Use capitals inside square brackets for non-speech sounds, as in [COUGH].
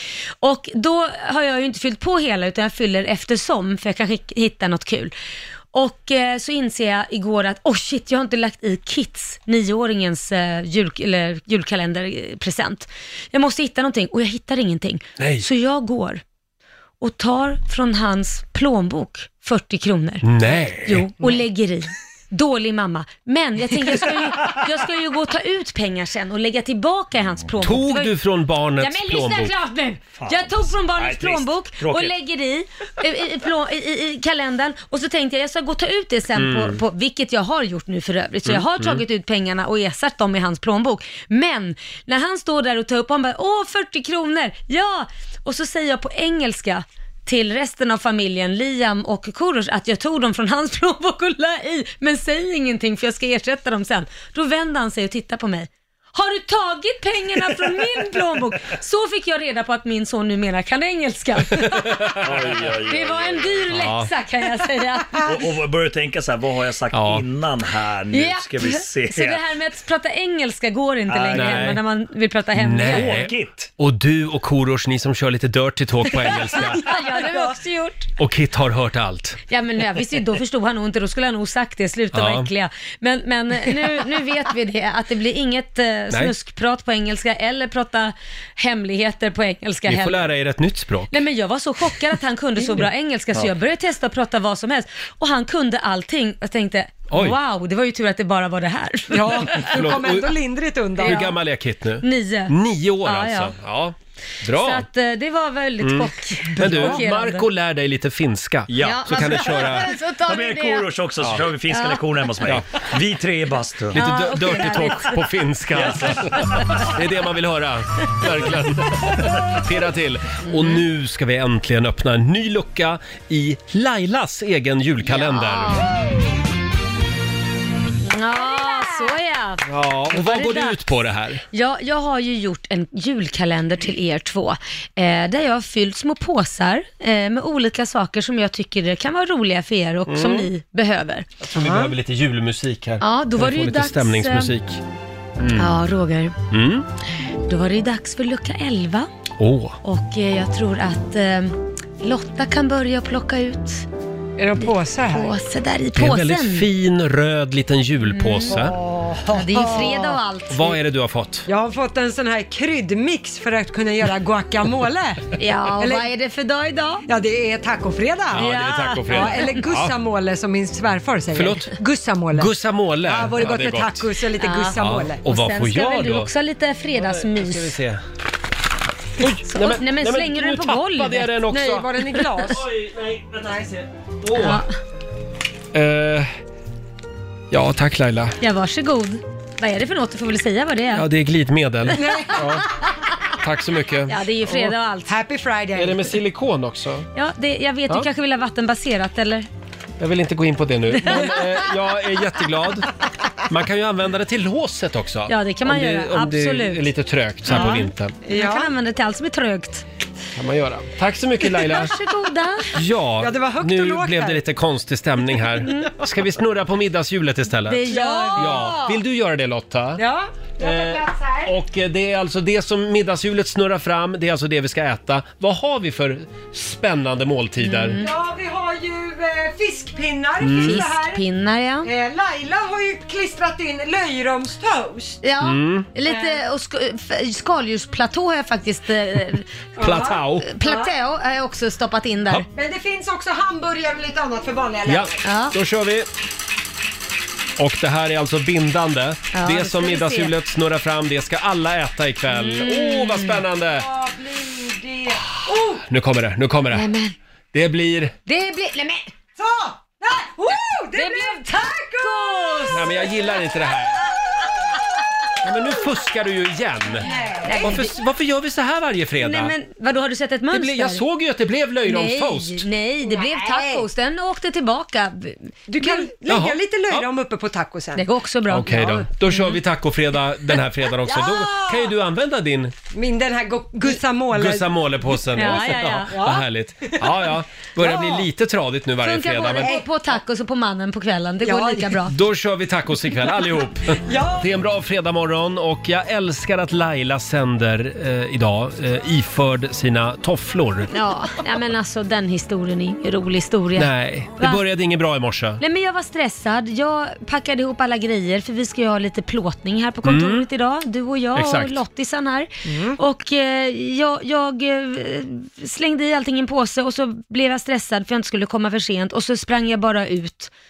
Och då har jag ju inte fyllt på hela utan jag fyller eftersom för jag kanske hittar något kul. Och eh, så inser jag igår att, oh shit, jag har inte lagt i Kits, nioåringens eh, jul, eller julkalenderpresent. Jag måste hitta någonting och jag hittar ingenting. Nej. Så jag går och tar från hans plånbok 40 kronor. Nej. Jo, och lägger i. Dålig mamma. Men jag tänker jag [LAUGHS] ska, ju, jag ska ju gå och ta ut pengar sen och lägga tillbaka i hans plånbok. Det var Tog ju- du från barnets Ja, men plånbok? lyssna klart nu! Fan. Jag tog från Nej, barnets trist. plånbok och Tråkigt. lägger i, i, i, plå- i, i, i kalendern och så tänkte jag jag ska gå och ta ut det sen, Mm. på, på, vilket jag har gjort nu för övrigt. Så Mm, jag har mm. tagit ut pengarna och ersatt dem i hans plånbok. Men när han står där och tar upp, han bara åh 40 kronor, ja! Och så säger jag på engelska till resten av familjen, Liam och Korosh, att jag tog dem från hans [LAUGHS] plånbok och la i, men säg ingenting för jag ska ersätta dem sen. Då vänder han sig och tittar på mig. har du tagit pengarna från min plånbok? Så fick jag reda på att min son numera kan engelska. [LAUGHS] Det var en dyr Ja. läxa kan jag säga. Och, och börjar tänka så här, vad har jag sagt innan här? Nu Ja. ska vi [LAUGHS] se. Så det här med att prata engelska går inte Nej. längre Nej. hemma när man vill prata hemska. Och du och Korosh, ni som kör lite dirty [LAUGHS] talk på engelska. ja, det har jag också gjort. Och Kit har hört allt. Ja men jag visste ju, då förstod han nog inte, då skulle han nog sagt det, sluta Ja. vara äckliga. Men, men nu, nu vet vi det, att det blir inget eh, snuskprat på engelska eller prata hemligheter på engelska Ni får heller. lära er ett nytt språk. Nej men jag var så chockad att han kunde så bra engelska så [LAUGHS] Ja. jag började testa att prata vad som helst och han kunde allting. Jag tänkte, Oj. wow, det var ju tur att det bara var det här. Ja, Du Förlåt, kom ändå och- lindrigt undan. Hur gammal är Kit nu? Nio. Nio år Ja, ja. alltså. Ja. Så Bra. att eh, det var väldigt Mm. chock. Men du, chockerande. Marco lär dig lite finska. Ja, Så kan vad du bra. köra... [LAUGHS] Så tar Ta vi med det. Korosh också så Ja. kör vi finska Ja. lektioner hemma hos mig. Vi tre i bastun. Lite Ja, dö- okej, dirty talk härligt. på finska alltså. Det är det man vill höra. Verkligen. Pirra till. Och nu ska vi äntligen öppna en ny lucka i Lailas egen julkalender. Ja, så ja. Ja, och Var vad det går det dags? ut på det här? Ja, jag har ju gjort en julkalender till er två, eh, där jag har fyllt små påsar eh, med olika saker som jag tycker kan vara roliga för er och som Mm. ni behöver. Jag tror vi behöver lite julmusik här. Ja, då Kan var vi få det ju lite dags, eh, stämningsmusik. Mm. Ja, Roger, Mm. då var det ju dags för lucka 11 Åh. och eh, jag tror att eh, Lotta kan börja plocka ut Är det en påse här? Påse där i Det är en påsen. Mm. väldigt fin röd liten julpåse. Ja, det är ju fredag och allt. Vad är det du har fått? Jag har fått en sån här kryddmix för att kunna göra guacamole. Ja, och vad är det för dag idag? Ja, det är tacofredag. Ja, det är tacofredag. Ja, eller gussamole som min svärfar säger. Förlåt? Gussamole. Gussamole. Ja, vore Ja, gott det är med gott. tacos och lite gussamole. Ja, och vad sen får ska jag väl du då? också ha lite fredagsmys. Ska vi se. Så- nej, men, slänger du den på golvet? tappade jag den också. Nej, var den i glas? Oj, nej, vänta, ska se. Ja, Eh, ja, tack Laila. ja, varsågod. Vad är det för något? Du får väl säga vad det är. Ja, det är glidmedel. Nej. Ja. Tack så mycket. Ja, [LAUGHS] det är ju fredag och allt. Happy Friday. Är det med silikon också? Ja, det, jag vet, Ja. du kanske vill ha vattenbaserat eller? Jag vill inte gå in på det [LAUGHS] nu, men eh, jag är jätteglad. Man kan ju använda det till låset också. Ja, det kan man om det, göra. Om det Absolut. är lite trögt så här Ja. på vintern. Man kan använda det till allt som är trögt. kan man göra. Tack så mycket Laila. Varsågoda. [LAUGHS] Ja, Ja, det var högt och nu lågt blev det där. lite konstig stämning här. Ska vi snurra på middagshjulet istället? Det gör vi. Ja. Vill du göra det Lotta? Ja. Eh, och eh, det är alltså det som middagshjulet snurrar fram, det är alltså det vi ska äta. Vad har vi för spännande måltider? Ja, vi har ju eh, fiskpinnar. Mm. finns det här. Fiskpinnar ja. Eh, Laila har ju klistrat in löjromstoast. Ja, Mm. lite och sk f- skaldjursplatå har jag faktiskt... Eh, Platå. Platå har jag också stoppat in där. Ja. Men det finns också hamburgare och lite annat för vanliga Ja, länder. då kör vi. Och det här är alltså bindande. Ja, det det ska som vi se. middagshjulet snurrar fram, det ska alla äta ikväll. Åh, vad spännande! Mm. Vad blir det? Oh! Nu kommer det, nu kommer det. Det blir... Det blir... Nej men! Så! Nej! Oh, det, blev tacos! Nej men jag gillar inte det här. Nej, men nu fuskar du ju igen. Nej. Varför, varför gör vi så här varje fredag? Nej men vadå, har du sett ett det mönster? blev, jag såg ju att det blev löjromstoast. Nej, nej, det blev tacos. Den åkte tillbaka. Du kan lägga Jaha. lite löjrom uppe på tacosen. Det går också bra. Okej då, då kör vi tacofredag den här fredagen också. Då kan ju du använda din Min den här gu- guacamole. guacamole-påsen. Ja, ja, [LAUGHS] ja. Vad härligt. Ja, ja. Börjar Ja. bli lite tradigt nu varje Funkar fredag. både Men på, på tacos och på mannen på kvällen. Det går lika bra. då kör vi tacos ikväll [LAUGHS] allihop. Det är en bra fredagmorgon och jag älskar att Laila sänder eh, idag eh, iförd sina tofflor. Ja, nej, men alltså den historien är ingen rolig historia. Nej, det Va? började inget bra i morse. Nej men jag var stressad, jag packade ihop alla grejer för vi ska ju ha lite plåtning här på kontoret Mm. idag, du och jag Exakt. Mm. och Lottisan här. Och eh, jag, jag eh, slängde i allting i en påse och så blev jag stressad för jag inte skulle komma för sent och så sprang jag bara ut.